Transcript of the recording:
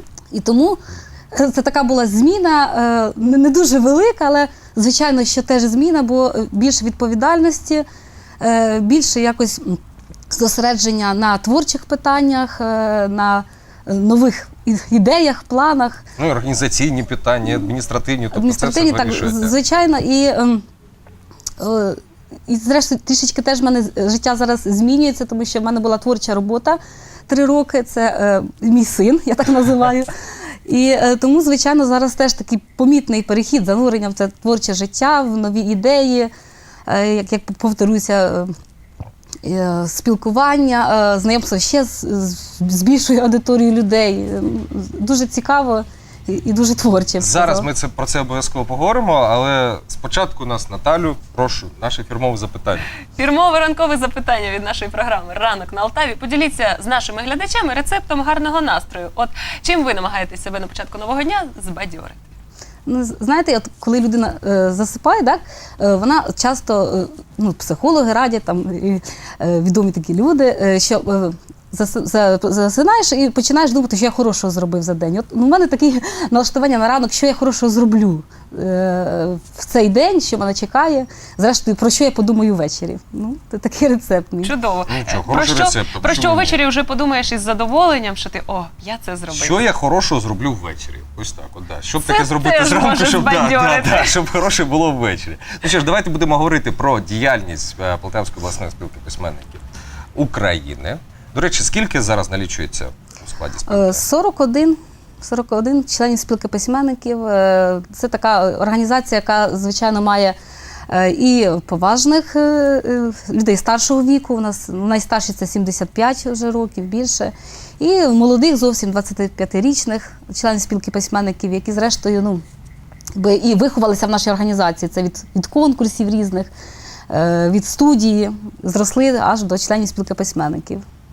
І тому е, це така була зміна, е, не дуже велика, але звичайно, що теж зміна, бо е, більше відповідальності, більше якось зосередження на творчих питаннях, на нових ідеях, планах. Ну, і організаційні питання, адміністративні, тобто Адміністративні, це все так, вирішуєте. звичайно, і, ем, е, і зрештою трішечки теж в мене життя зараз змінюється, тому що в мене була творча робота три роки. Це е, мій син, я так називаю. І е, тому, звичайно, зараз теж такий помітний перехід, занурення в це творче життя, в нові ідеї, е, як, як повторюся. Е, Спілкування, е, знайомство ще з, більшою аудиторією людей. Е, Дуже цікаво і, і дуже творче. Зараз ми це про це обов'язково поговоримо, але спочатку нас Наталю, прошу, наше фірмове запитання. Фірмове ранкове запитання від нашої програми Ранок на Алтаві. Поділіться з нашими глядачами рецептом гарного настрою. От чим ви намагаєтесь себе на початку нового дня збадьорити? Ну, знаєте, от коли людина е, засипає, так, е, вона часто, е, ну, психологи радять, там, е, відомі такі люди, е, що е, засинаєш і починаєш думати, що я хорошого зробив за день. От ну, у мене таке налаштування на ранок, що я хорошого зроблю е, в цей день, що мене чекає. Зрештою, про що я подумаю ввечері. Ну, це такий рецепт мій. Чудово. Ну, нічого, Е, про що, рецепт, про що ввечері вже подумаєш із задоволенням, що ти о, я це зробив. Що я хорошого зроблю ввечері? Ось так, от, да. Щоб Це таке зробити зранку, щоб, да, да, да, щоб хороше було ввечері. Ну що ж, давайте будемо говорити про діяльність е, Полтавської обласної спілки письменників України. До речі, скільки зараз налічується у складі спілки? Е, 41, 41 членів спілки письменників. Е, Це така організація, яка, звичайно, має е, і поважних людей старшого віку. У нас найстарші це 75 вже років більше. І молодих, зовсім 25-річних членів спілки письменників, які, зрештою, ну, і виховалися в нашій організації. Це від, від конкурсів різних, від студії, зросли аж до членів спілки письменників.